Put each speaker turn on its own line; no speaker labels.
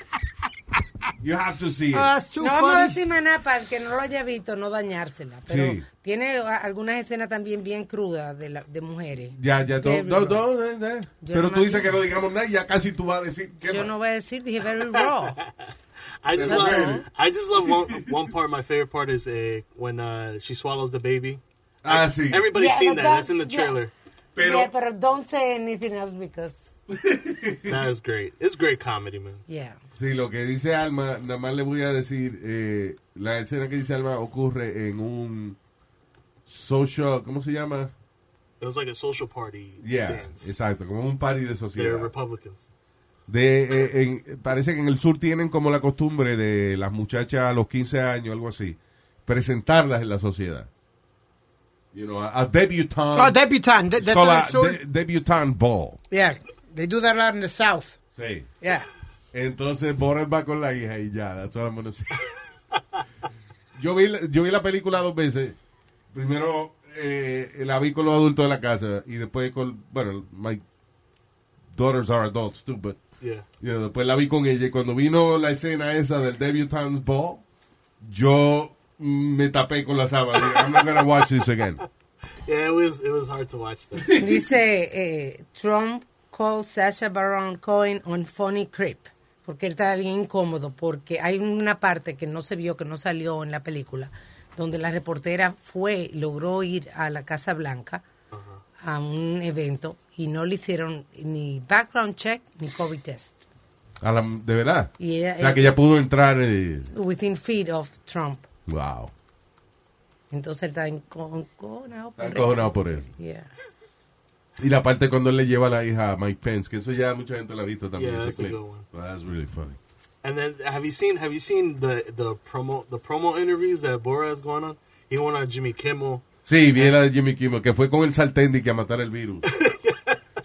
You have to see it.
Ah, that's
No vamos a decir maná para el que no lo haya visto, no dañársela. Pero
Sí.
tiene a- algunas escenas también bien crudas de, la- de mujeres.
Ya, ya, don't- don't-
Raw.
don't, eh, eh.
Yo
Pero
no
tú
me
dices que
imagino.
no digamos nada y ya casi tú vas a decir. ¿qué
Yo
más?
no voy a decir, dije very raw.
I just
That's
love. I just love one one part. My favorite part is uh, when uh, she swallows the baby.
Ah, sí.
Everybody's
Yeah,
seen
but
that.
that-
That's in the
yeah.
trailer.
Yeah, pero don't say anything else because,
That is great. It's great comedy, man.
yeah.
Sí, lo que dice Alma, nada más le voy a decir, eh, la escena que dice Alma ocurre en un social, ¿cómo se llama?
It was like a social party
Yeah,
dance.
exacto, como un party de
They're
sociedad.
Republicans.
De, eh, en- parece que en el sur tienen como la costumbre de las muchachas a los 15 años, algo así, presentarlas en la sociedad. You know, a, a debutante.
Oh, debutante, de- de-
It's called a
del sur.
de- debutante ball.
Yeah, they do that a lot in the South.
Sí.
Yeah.
Entonces Boris va con la hija y ya, that's all I'm gonna say. yo, vi, la- yo vi la película dos veces. Primero eh, la vi con los adultos de la casa y después con, bueno, my daughters are adults too, but
Yeah.
you know, después la vi con ella y cuando vino la escena esa del debutante's ball, yo me tapé con la sábana. Dije, I'm not gonna watch this again.
Yeah, it was it was hard to watch that.
Dice eh, Trump called Sasha Baron Cohen on funny creep porque él estaba bien incómodo porque hay una parte que no se vio que no salió en la película donde la reportera fue logró ir a la Casa Blanca a un evento y no le hicieron ni background check ni COVID test
A la- de verdad.
Y ella-
o sea, que ella pudo entrar. eh,
within feet of Trump
wow.
entonces él estaba encojonado por
Está encojonado
eso.
por él.
Yeah.
Y la parte cuando él le lleva a la hija a Mike Pence, que eso ya mucha gente lo ha visto también.
Yeah,
ese
that's a
clip.
good one.
Well, that's really funny.
And then have you seen have you seen the the promo the promo interviews that Bora is going on? He went on Jimmy Kimmel
Sí, vi la de Jimmy Kimmel, que fue con el saltendi que a matar el virus.